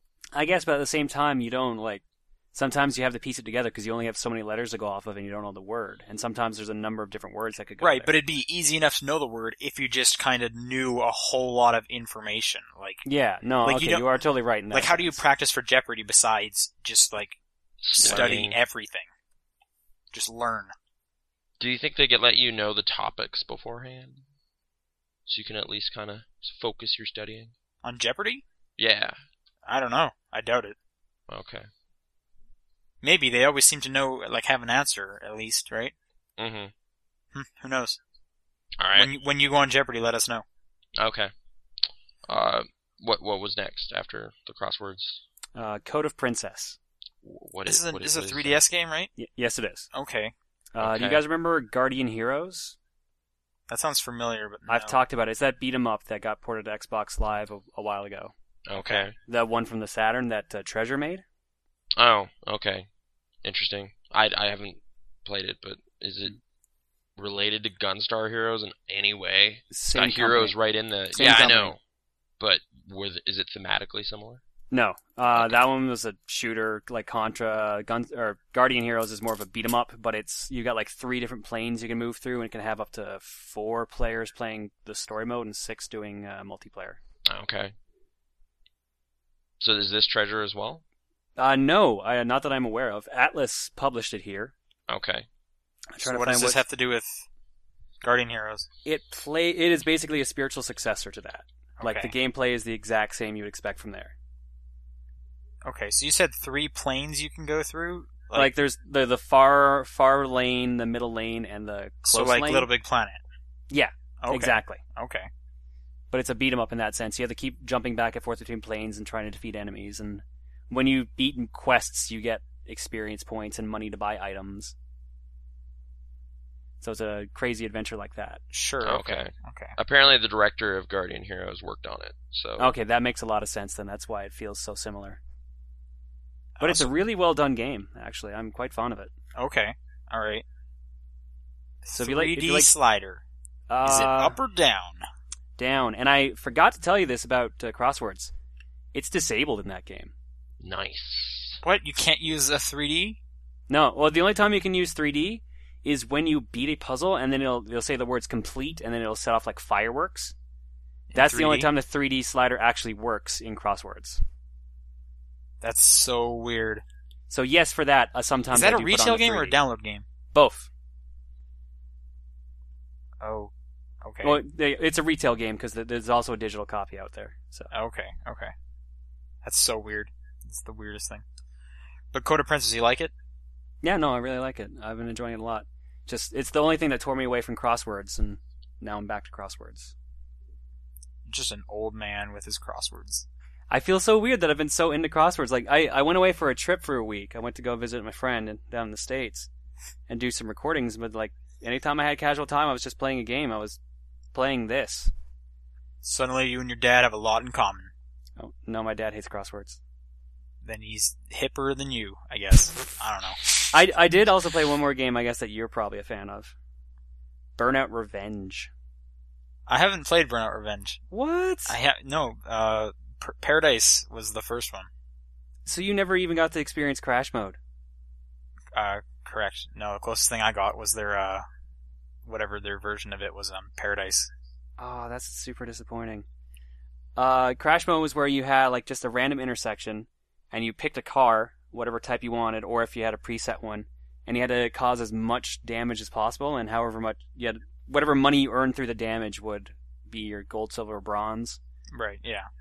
I guess, but at the same time, you don't like. Sometimes you have to piece it together because you only have so many letters to go off of, and you don't know the word. And sometimes there's a number of different words that could go. Right, there. but it'd be easy enough to know the word if you just kind of knew a whole lot of information. Like, yeah, no, Like, you okay, you, don't- are totally right. In that like how do you sense. practice for Jeopardy besides just like study Studying. everything? Just learn. Do you think they could let you know the topics beforehand, so you can at least kind of focus your studying? On Jeopardy? Yeah. I don't know. I doubt it. Okay. Maybe they always seem to know, like, have an answer at least, right? Mhm. Hmm, who knows? All right. When you, when you go on Jeopardy, let us know. Okay. Uh, what what was next after the crosswords? uh, Code of Princess? Wh- What This is is, a, what this is what a is 3DS game, right? Y- yes, it is. Okay, Uh, Do you Okay. guys remember Guardian Heroes? That sounds familiar, but no. I've talked about it. It's that beat 'em up that got ported to Xbox Live a, a while ago. Okay. That one from the Saturn that uh, Treasure made. Oh, okay. Interesting. I I haven't played it, but is it related to Gunstar Heroes in any way? Same Got Heroes company. right in the Same yeah, company. I know. But were the, is it thematically similar? No, uh, Okay. that one was a shooter like Contra. Gun or Guardian Heroes is more of a beat 'em up, but it's you got like three different planes you can move through, and it can have up to four players playing the story mode and six doing uh, multiplayer. Okay. So is this treasure as well? Uh, no, I, not that I'm aware of. Atlas published it here. Okay. I'm So trying what to does find this what have to do with Guardian Heroes? it play. It is basically a spiritual successor to that. Like Okay. the gameplay is the exact same you would expect from there. Okay, so you said three planes you can go through, Like, there's the the far far lane, the middle lane, and the so close like lane. Little Big Planet. Yeah, Okay. exactly. Okay. but it's a beat 'em up in that sense. You have to keep jumping back and forth between planes and trying to defeat enemies. And when you beat in quests, you get experience points and money to buy items. So it's a crazy adventure like that. Sure. Okay. Okay. Okay. Apparently the director of Guardian Heroes worked on it. So Okay, that makes a lot of sense. Then that's why it feels so similar. But it's a Awesome. really well done game. Actually, I'm quite fond of it. Okay. All right. So if you like- if 3D you like- slider. Uh, Is it up or down? down? And I forgot to tell you this about uh, crosswords. It's disabled in that game. nice. What? You can't use a 3D? No, well, the only time you can use 3D is when you beat a puzzle, and then it'll it'll say the words complete, and then it'll set off like fireworks. in That's the only 3D? time the 3D slider actually works in crosswords. That's so weird. So yes, for that, uh, sometimes Is that I a do put on retail the game or a 3D. download game? Both. Oh. Okay. Well, they, it's a retail game because there's also a digital copy out there. So Okay. Okay. That's so weird. It's the weirdest thing. But Coda Princess, you like it? yeah, no, I really like it. I've been enjoying it a lot. Just it's the only thing that tore me away from crosswords, and now I'm back to crosswords. Just an old man with his crosswords. I feel so weird that I've been so into crosswords. Like I, I went away for a trip for a week. I went to go visit my friend in, down in the states and do some recordings. But like anytime I had casual time, I was just playing a game. I was playing this. Suddenly, you and your dad have a lot in common. Oh no, my dad hates crosswords. Then he's hipper than you, I guess. I don't know. I, I did also play one more game. I guess that you're probably a fan of, Burnout Revenge. I haven't played Burnout Revenge. What? I ha- no. Uh, P- Paradise was the first one. so you never even got to experience crash mode. Uh, correct. No, the closest thing I got was their uh, whatever their version of it was on Paradise. Oh, that's super disappointing. Uh, crash mode was where you had like just a random intersection, and you picked a car, whatever type you wanted, or if you had a preset one, and you had to cause as much damage as possible, and however much you had, whatever money you earned through the damage would be your gold, silver, or bronze. Right. Yeah.